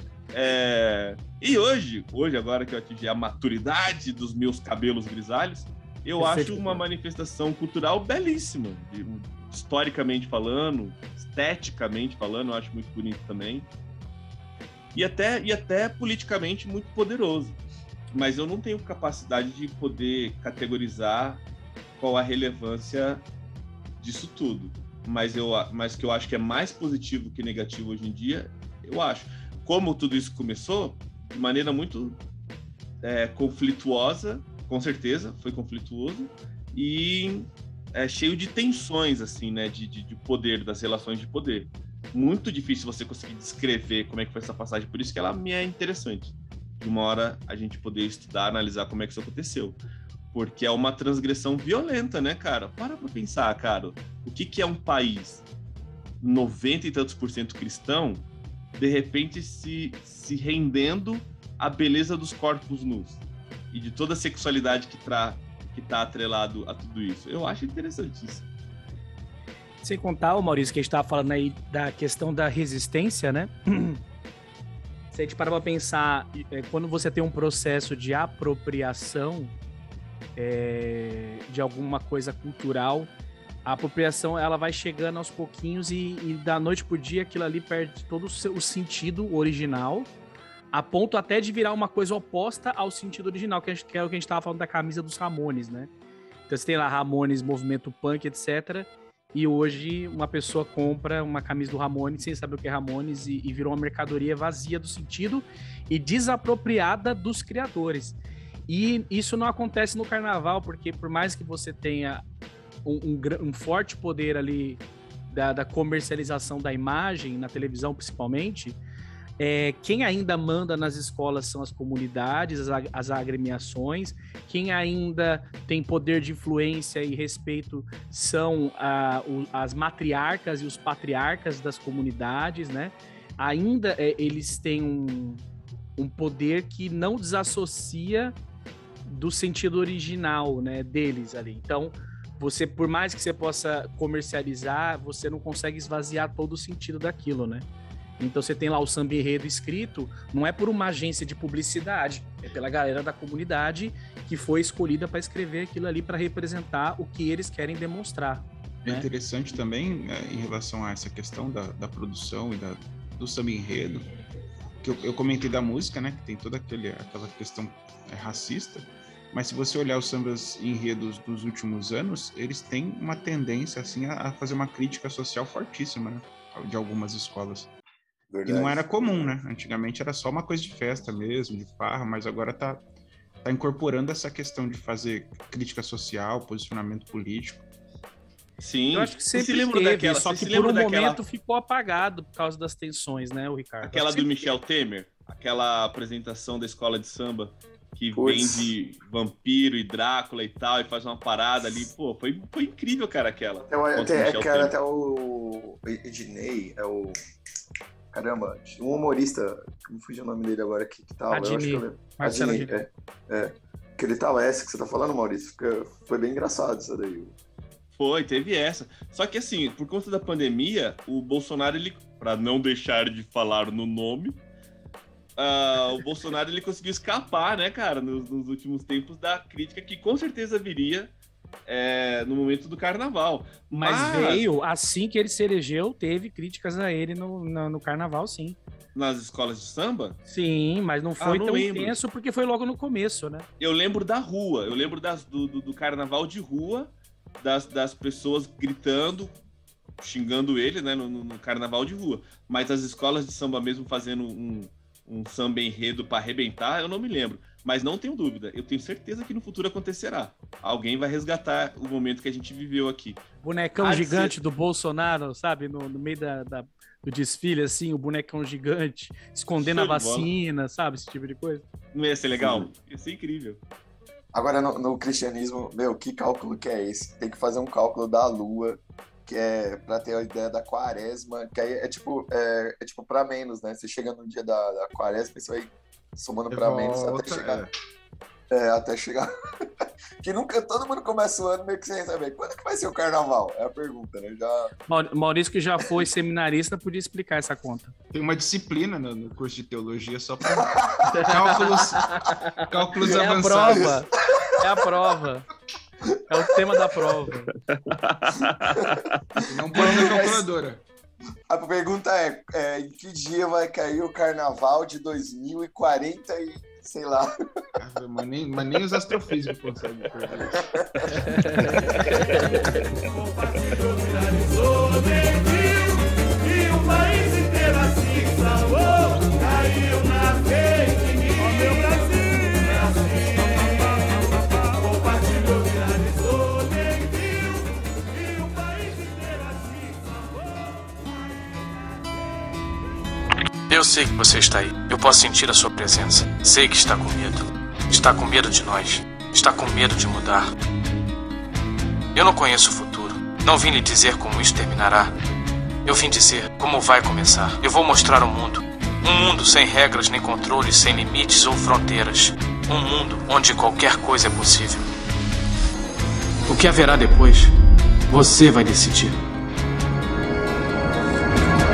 É... E hoje, hoje agora que eu atingi a maturidade dos meus cabelos grisalhos, eu acho uma manifestação cultural belíssima, historicamente falando, esteticamente falando, eu acho muito bonito também. E até, e até politicamente muito poderoso. Mas eu não tenho capacidade de poder categorizar qual a relevância disso tudo mas, eu, mas que eu acho que é mais positivo que negativo hoje em dia, eu acho. Como tudo isso começou, de maneira muito é, conflituosa, com certeza, foi conflituoso, e é cheio de tensões, assim, né, de, de, de poder, das relações de poder. Muito difícil você conseguir descrever como é que foi essa passagem, por isso que ela me é interessante. de uma hora a gente poder estudar, analisar como é que isso aconteceu. Porque é uma transgressão violenta, né, cara? Para pra pensar, cara. O que, que é um país 90 e tantos por cento cristão, de repente se, se rendendo à beleza dos corpos nus e de toda a sexualidade que, tra, que tá atrelado a tudo isso. Eu acho interessantíssimo. Sem contar, o Maurício, que a gente estava falando aí da questão da resistência, né? Se a gente parar para pensar, é, quando você tem um processo de apropriação é, de alguma coisa cultural, a apropriação ela vai chegando aos pouquinhos e, e da noite pro dia aquilo ali perde todo o, seu, o sentido original, a ponto até de virar uma coisa oposta ao sentido original, que, gente, que é o que a gente estava falando da camisa dos Ramones, né? Então você tem lá Ramones, movimento punk, etc. E hoje uma pessoa compra uma camisa do Ramones sem saber o que é Ramones e, e virou uma mercadoria vazia do sentido e desapropriada dos criadores. E isso não acontece no carnaval, porque por mais que você tenha um, um, um forte poder ali da, da, comercialização da imagem, na televisão principalmente, é, quem ainda manda nas escolas são as comunidades, as, as agremiações, quem ainda tem poder de influência e respeito são o, as matriarcas e os patriarcas das comunidades, né? Ainda é, eles têm um, um poder que não desassocia do sentido original, né, deles ali. Então, você, por mais que você possa comercializar, você não consegue esvaziar todo o sentido daquilo, né? Então você tem lá o samba enredo escrito, não é por uma agência de publicidade, é pela galera da comunidade que foi escolhida para escrever aquilo ali para representar o que eles querem demonstrar. É né? interessante também né, em relação a essa questão da, da produção e da, do samba enredo, que eu, eu, comentei da música, né, que tem toda aquele, aquela questão é, racista, mas se você olhar os sambas enredos dos últimos anos, eles têm uma tendência assim a, fazer uma crítica social fortíssima, né, de algumas escolas. Verdade. E não era comum, né? Antigamente era só uma coisa de festa mesmo, de farra, mas agora tá, tá incorporando essa questão de fazer crítica social, posicionamento político. Sim. Eu acho que sempre se lembra teve, daquela, só que por um daquela... momento ficou apagado por causa das tensões, né, o Ricardo? Aquela do Michel Temer, aquela apresentação da escola de samba que Puts. vende vampiro e Drácula e tal, e faz uma parada ali. Pô, foi, foi incrível, cara, aquela. É, até, é, cara, até o Ednei, é o Caramba, um humorista, não fugiu o nome dele agora aqui, que tava. Adini. Eu acho que Adini, é, é. Que ele tava essa que você tá falando, Maurício. Foi bem engraçado isso daí. Foi, teve essa. Só que assim, por conta da pandemia, o Bolsonaro, ele, para não deixar de falar no nome, uh, o Bolsonaro ele conseguiu escapar, né, cara, nos, nos últimos tempos da crítica que com certeza viria é, no momento do carnaval. Mas, Mas, veio, assim que ele se elegeu, teve críticas a ele no, no, no, carnaval, sim. Nas escolas de samba? Sim, mas não foi ah, não tão lembro. intenso porque foi logo no começo, né? Eu lembro da rua, eu lembro das, do, do, do carnaval de rua, das, das pessoas gritando, xingando ele, né, no, no, carnaval de rua. Mas as escolas de samba mesmo fazendo um, um samba enredo para arrebentar, eu não me lembro. Mas não tenho dúvida, eu tenho certeza que no futuro acontecerá. Alguém vai resgatar o momento que a gente viveu aqui. Bonecão gigante ser... do Bolsonaro, sabe? No, no meio da, da, do desfile, assim, o bonecão gigante, escondendo a vacina, sabe? Esse tipo de coisa. Não ia ser legal? Sim. Ia ser incrível. Agora, no, no, cristianismo, meu, que cálculo que é esse? Tem que fazer um cálculo da lua, que é para ter a ideia da quaresma, que aí é tipo, é, é tipo para menos, né? Você chega no dia da, da quaresma e você vai somando para menos até chegar. É. é até chegar. que nunca todo mundo começa o ano meio que sem saber. Quando é que vai ser o carnaval? É a pergunta, né? Já... Maurício, que já foi seminarista, podia explicar essa conta. Tem uma disciplina no, no curso de teologia só para cálculos, cálculos é avançados. A prova. É a prova. É o tema da prova. Não pode ser calculadora. A pergunta é, é, em que dia vai cair o carnaval de 2040 e sei lá. mas, nem, mas nem os astrofísicos conseguem perder E o país inteiro assim caiu na fake sei que você está aí. Eu posso sentir a sua presença. Sei que está com medo. Está com medo de nós. Está com medo de mudar. Eu não conheço o futuro. Não vim lhe dizer como isso terminará. Eu vim dizer como vai começar. Eu vou mostrar o mundo. Um mundo sem regras nem controles, sem limites ou fronteiras. Um mundo onde qualquer coisa é possível. O que haverá depois, você vai decidir.